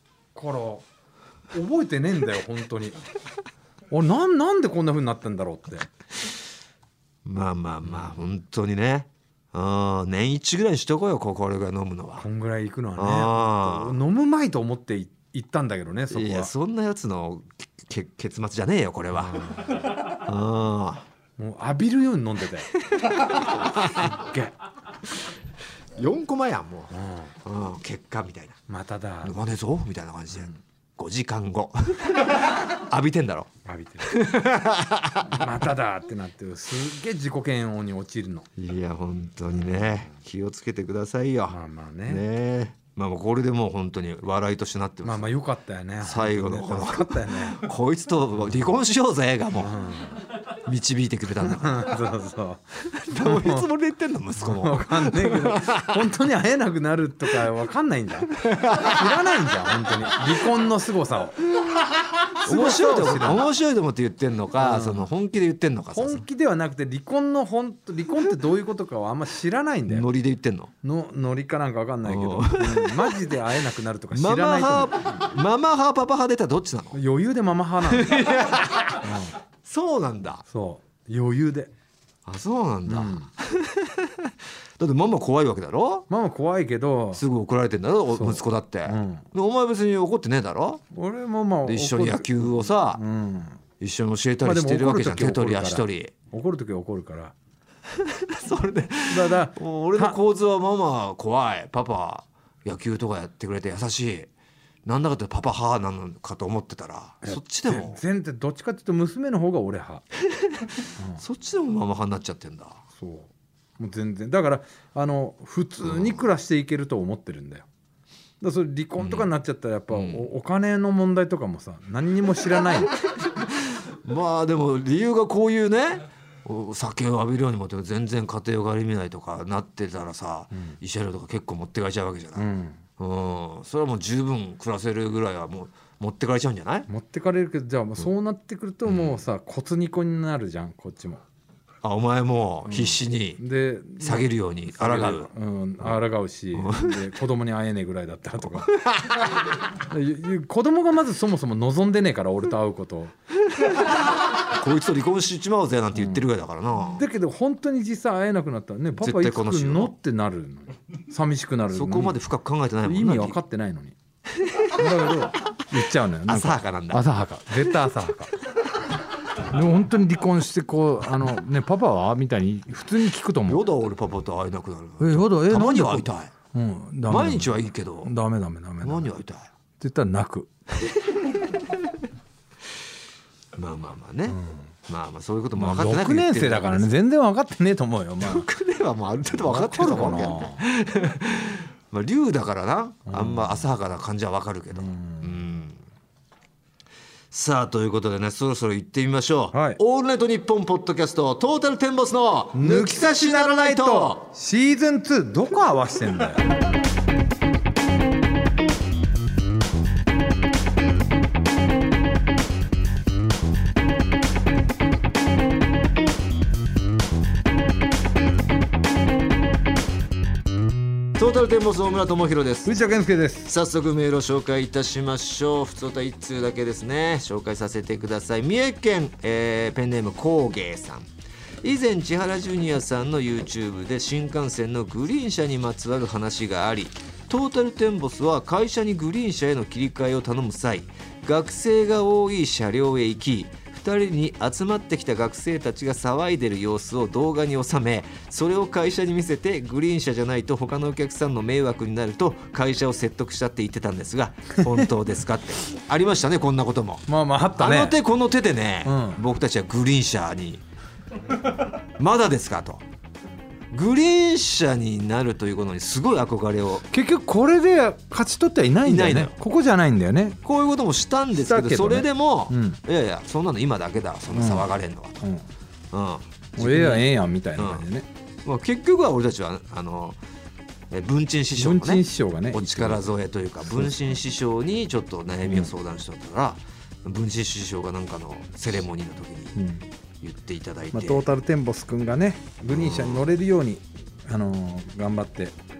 ら覚えてねえんだよ本当に 俺なんなんでこんな風になったんだろうってまあまあまあ本当にねうん年一ぐらいにしとこうよここ俺が飲むのはこんぐらい行くのあはね飲むまいと思ってい行ったんだけどねそこいやはそんなやつのけけ結末じゃねえよこれはあ もう浴びるように飲んでたよすっげえ4コマやんもうんう、うん、結果みたいなまただ「沼ねぞ」みたいな感じで、5時間後 浴びてんだろ浴び てるまただってなってすっげえ自己嫌悪に陥るのいや本当にね気をつけてくださいよ、まあまあねねえまあもうこれでもう本当に笑いとしてなってままあす、まあよかったよね最後のこのよかったよねこいつと離婚しようぜがもう導いてくれたんだかうんそうそうらどういうつもりで言ってんの息 子もわかんねえけど本当に会えなくなるとかわかんないんだ知らないんじゃん本当に離婚の凄さを面白いと思って面白いと思って言ってんのか、その本気で言ってんのかさ本気ではなくて離婚の本当離婚ってどういうことかはあんま知らないんだよノリで言ってんののノリかなんかわかんないけど、おうんマジで会えなくなるとか知らママないと思う派ママ派パパ派出たらどっちなの余裕でママ派なんだよ、うんそうなんだそう余裕で、あそうなんうだ、 だんってママ怖いわけだろママ怖いけどすぐ怒られてんだろおそう息子だって、うんでお前別に怒ってねえだろ俺もまあで一緒に野球をさ、うん一緒に教えたりしてるわけじゃん、ま手あでも怒取りる時は怒る足から取り怒る時は怒るから それでだだもう俺の構図はママ怖いパパ野球とかやってくれて優しいなんだかってパパ派なのかと思ってたらそっちでも全然どっちかっていうと娘の方が俺派そっちでもママ派になっちゃってんだそうもう全然だからあの普通に暮らしていけると思ってるんだよだからそれ離婚とかになっちゃったらやっぱお,、お金の問題とかもさ何にも 知らないのまあでも理由がこういうねお酒を浴びるようにもって全然家庭を顧みないとかなってたらさ、慰謝料とか結構持ってかれちゃうわけじゃない、うんうん、それはもう十分暮らせるぐらいはもう持ってかれちゃうんじゃない持ってかれるけどじゃあもうそうなってくるともうさ、コツニコになるじゃんこっちもあお前も必死にで下げるように抗う、うん、抗うし、で子供に会えねえぐらいだったらとか でゆゆ子供がまずそもそも望んでねえから俺と会うことをこいつと離婚しちまおうぜなんて言ってるぐらいだからな、だけど本当に実際会えなくなったらねパパい絶対つ来悲しいよんのってなるのに寂しくなるのにそこまで深く考えてないもん意味分かってないのにだけど言っちゃうのよなん浅かはかなんだ浅はか絶対浅はかでも本当に離婚してこうあのねパパはみたいに普通に聞くと思ようだ俺パパと会えなくなるえやだえたまには会なんいでたいうんダメ毎日はいいけどダメダメダメたダメまってには会いたい言ったら泣くまあまあまあね、まあまあそういうこともまあ分かってない6年生だからね全然分かってねえと思うよまあ6年はもうある程度分かってると思うけどねまあ龍だからなあんま浅はかな感じは分かるけどうんさあということでねそろそろ行ってみましょう、はいオールナイトニッポン」ポッドキャストトータルテンボスの「抜き差しならないと」シーズン2どこ合わせてんだよトータルテンボス大村智広です藤田健介です早速メールを紹介いたしましょう普通歌一通だけですね紹介させてください三重県、えーペンネーム工芸さん以前千原ジュニアさんの YouTube で新幹線のグリーン車にまつわる話がありトータルテンボスは会社にグリーン車への切り替えを頼む際学生が多い車両へ行き2人に集まってきた学生たちが騒いでる様子を動画に収めそれを会社に見せてグリーン車じゃないと他のお客さんの迷惑になると会社を説得したって言ってたんです が本当ですかってありましたねこんなことも、まあまああったあねの手この手でね、うん僕たちはグリーン車にまだですかとグリーン車になるということにすごい憧れを結局これで勝ち取ってはいないんだよいないねのよここじゃないんだよねこういうこともしたんですけどしたけどそねれでも、うんいやいやそんなの今だけだそんな騒がれんのはと、うんもうんうええやんええやんみたいな感じでねまあ、結局は俺たちはあのえ文鎮師匠の文ね鎮師匠がねお力添えというか文鎮師匠にちょっと悩みを相談しとったら、文鎮師匠がなんかのセレモニーの時うにん言っていただいて、まあ、トータルテンボス君がねグリーン車に乗れるように、あのー頑張って